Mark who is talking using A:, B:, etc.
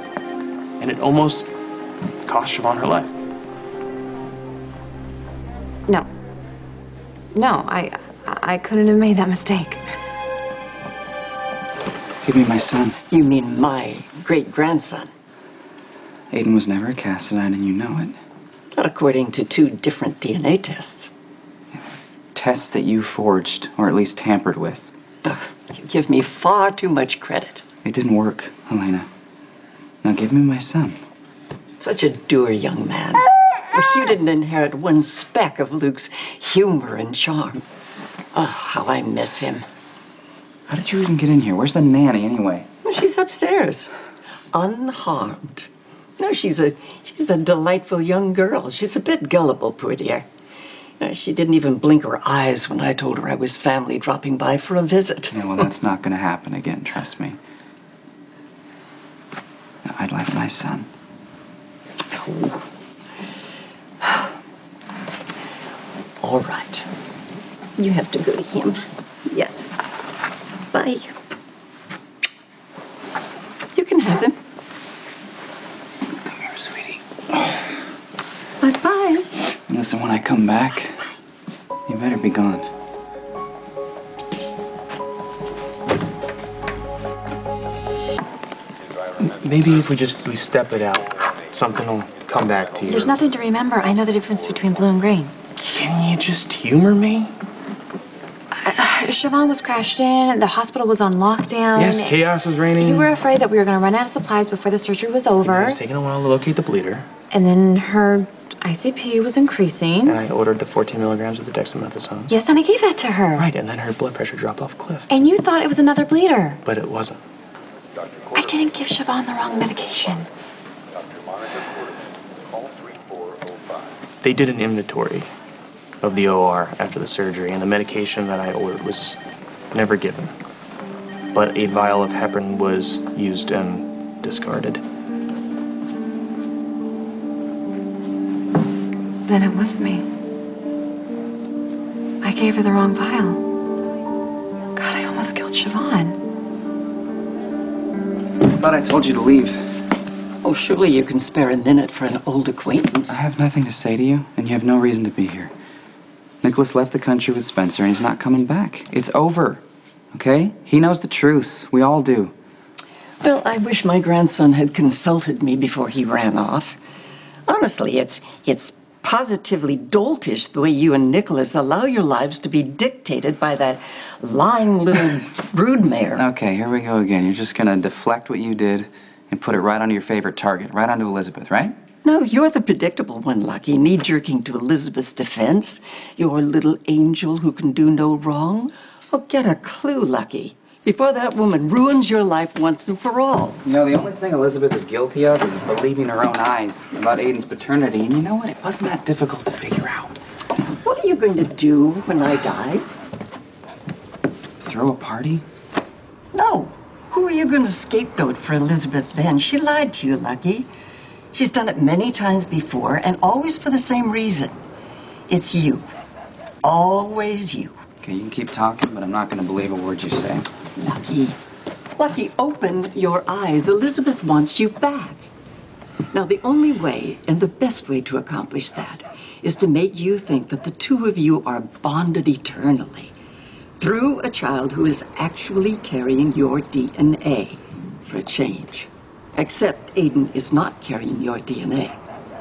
A: And it almost cost Siobhan her life.
B: No. No, I I couldn't have made that mistake.
C: Give me my son.
D: You mean my great grandson?
C: Aiden was never a Cassadine, and you know it.
D: Not according to two different DNA tests.
C: Tests that you forged, or at least tampered with.
D: Ugh, you give me far too much credit.
C: It didn't work, Helena. Now give me my son.
D: Such a dour young man. You didn't inherit one speck of Luke's humor and charm. Oh, how I miss him.
C: How did you even get in here? Where's the nanny, anyway?
D: Well, she's upstairs, unharmed. No, she's a she's a delightful young girl. She's a bit gullible, poor dear. You know, she didn't even blink her eyes when I told her I was family dropping by for a visit.
C: Yeah, well, that's not going to happen again, trust me. Now, I'd like my son.
D: All right. You have to go to him. Yes. Bye. You can have him.
C: Come here, sweetie.
D: Bye bye.
C: And listen, when I come back, you better be gone.
A: Maybe if we just we step it out, something will come back to you.
B: There's nothing to remember. I know the difference between blue and green.
A: Can you just humor me?
B: Uh, Siobhan was crashed in. The hospital was on lockdown.
A: Yes, chaos was reigning.
B: You were afraid that we were going to run out of supplies before the surgery was over.
A: It's taken a while to locate the bleeder,
B: And then her ICP was increasing.
A: and I ordered the 14 milligrams of the dexamethasone.
B: Yes, and I gave that to her.
A: Right, and then her blood pressure dropped off a cliff.
B: And you thought it was another bleeder.
A: But it wasn't.
B: I didn't give Siobhan the wrong medication.
A: They did an inventory of the OR after the surgery, and the medication that I ordered was never given. But a vial of heparin was used and discarded.
B: Then it was me. I gave her the wrong vial. God, I almost killed Siobhan.
C: I thought I told you to leave.
D: Oh, surely you can spare a minute for an old acquaintance.
C: I have nothing to say to you, and you have no reason to be here. Nikolas left the country with Spencer, and he's not coming back. It's over. Okay? He knows the truth. We all do.
D: Well, I wish my grandson had consulted me before he ran off. Honestly, it's it's positively doltish the way you and Nikolas allow your lives to be dictated by that lying little broodmare.
C: Okay, here we go again. You're just gonna deflect what you did and put it right onto your favorite target, right onto Elizabeth, right?
D: No, you're the predictable one, Lucky, knee jerking to Elizabeth's defense. Your little angel who can do no wrong. Oh, get a clue, Lucky, before that woman ruins your life once and for all.
C: You know, the only thing Elizabeth is guilty of is believing her own eyes about Aiden's paternity, and you know what? It wasn't that difficult to figure out.
D: What are you going to do when I die?
C: Throw a party?
D: No. Who are you going to scapegoat for Elizabeth then? She lied to you, Lucky. She's done it many times before and always for the same reason. It's you. Always you.
C: Okay, you can keep talking, but I'm not gonna believe a word you say.
D: Lucky. Lucky, open your eyes. Elizabeth wants you back. Now, the only way and the best way to accomplish that is to make you think that the two of you are bonded eternally through a child who is actually carrying your DNA for a change. Except Aiden is not carrying your DNA.